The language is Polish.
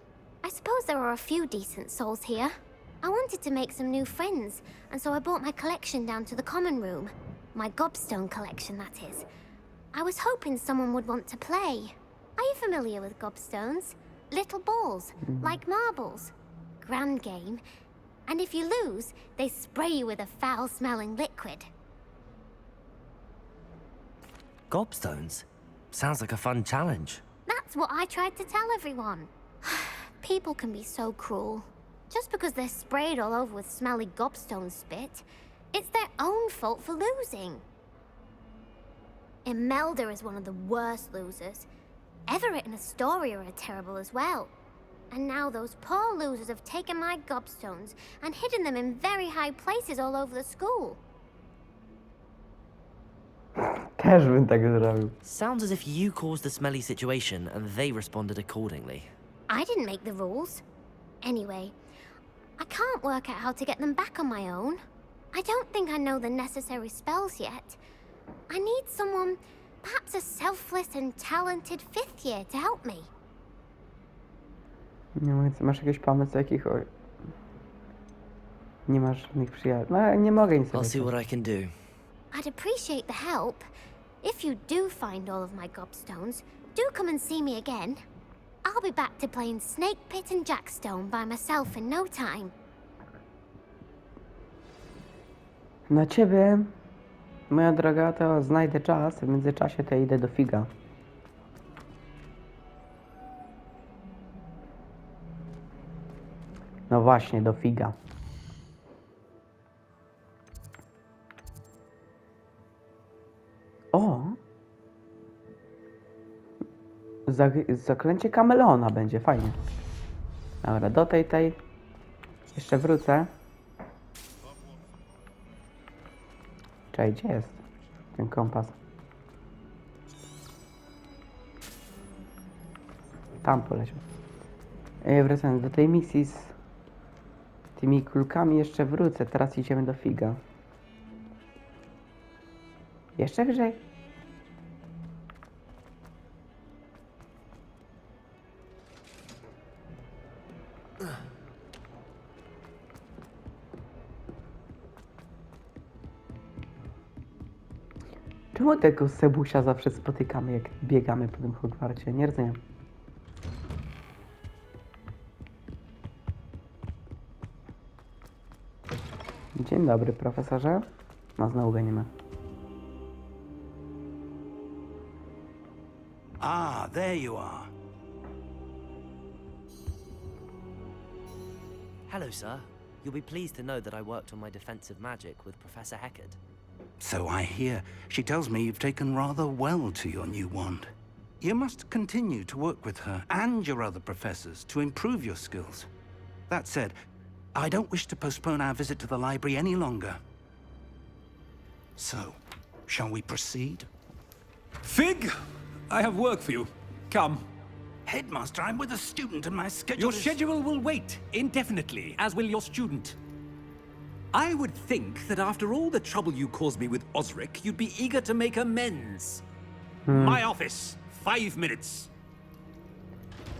I suppose there are a few decent souls here. I wanted to make some new friends, and so I brought my collection down to the common room. My gobstone collection, that is. I was hoping someone would want to play. Are you familiar with gobstones? Little balls, like marbles. Grand game. And if you lose, they spray you with a foul smelling liquid. Gobstones? Sounds like a fun challenge. That's what I tried to tell everyone. People can be so cruel. Just because they're sprayed all over with smelly gobstone spit, it's their own fault for losing. Imelda is one of the worst losers. Everett and Astoria are terrible as well. And now those poor losers have taken my gobstones and hidden them in very high places all over the school. Też bym tak zrobił. Sounds as if you caused the smelly situation and they responded accordingly. I didn't make the rules. Anyway, I can't work out how to get them back on my own. I don't think I know the necessary spells yet. I need someone, perhaps a selfless and talented fifth year to help me. Nie wiem, masz jakiś pomysł, jakich... o- Nie masz żadnych przyjaciół. No, nie mogę nic I'll see what I can do. I'd appreciate the help. If you do find all of my gobstones, do come and see me again. I'll be back to playing Snake Pit and Jackstone by myself in no time. Na ciebie, moja droga, to znajdę czas. W międzyczasie to idę do figa. No właśnie, do figa. Zaklęcie kameleona będzie, fajnie. Dobra, do tej, tej. Jeszcze wrócę. Czekaj, gdzie jest ten kompas? Tam poleciał. Ej, wracając do tej misji z tymi kulkami jeszcze wrócę. Teraz idziemy do figa. Jeszcze wyżej? Tego Sebusia zawsze spotykamy, jak biegamy po tym Hogwarcie? Nie rozumiem. Dzień dobry, profesorze. No, znowu go nie ma. Ah, there you are. Hello, sir. You'll be pleased to know that I worked on my defensive magic with Professor Heckard. So I hear. She tells me you've taken rather well to your new wand. You must continue to work with her and your other professors to improve your skills. That said, I don't wish to postpone our visit to the library any longer. So, shall we proceed? Fig, I have work for you. Come. Headmaster, I'm with a student and my schedule Your is... schedule will wait indefinitely, as will your student. I would think that after all the trouble you caused me with Osric, you'd be eager to make amends. Hmm. My office, five minutes.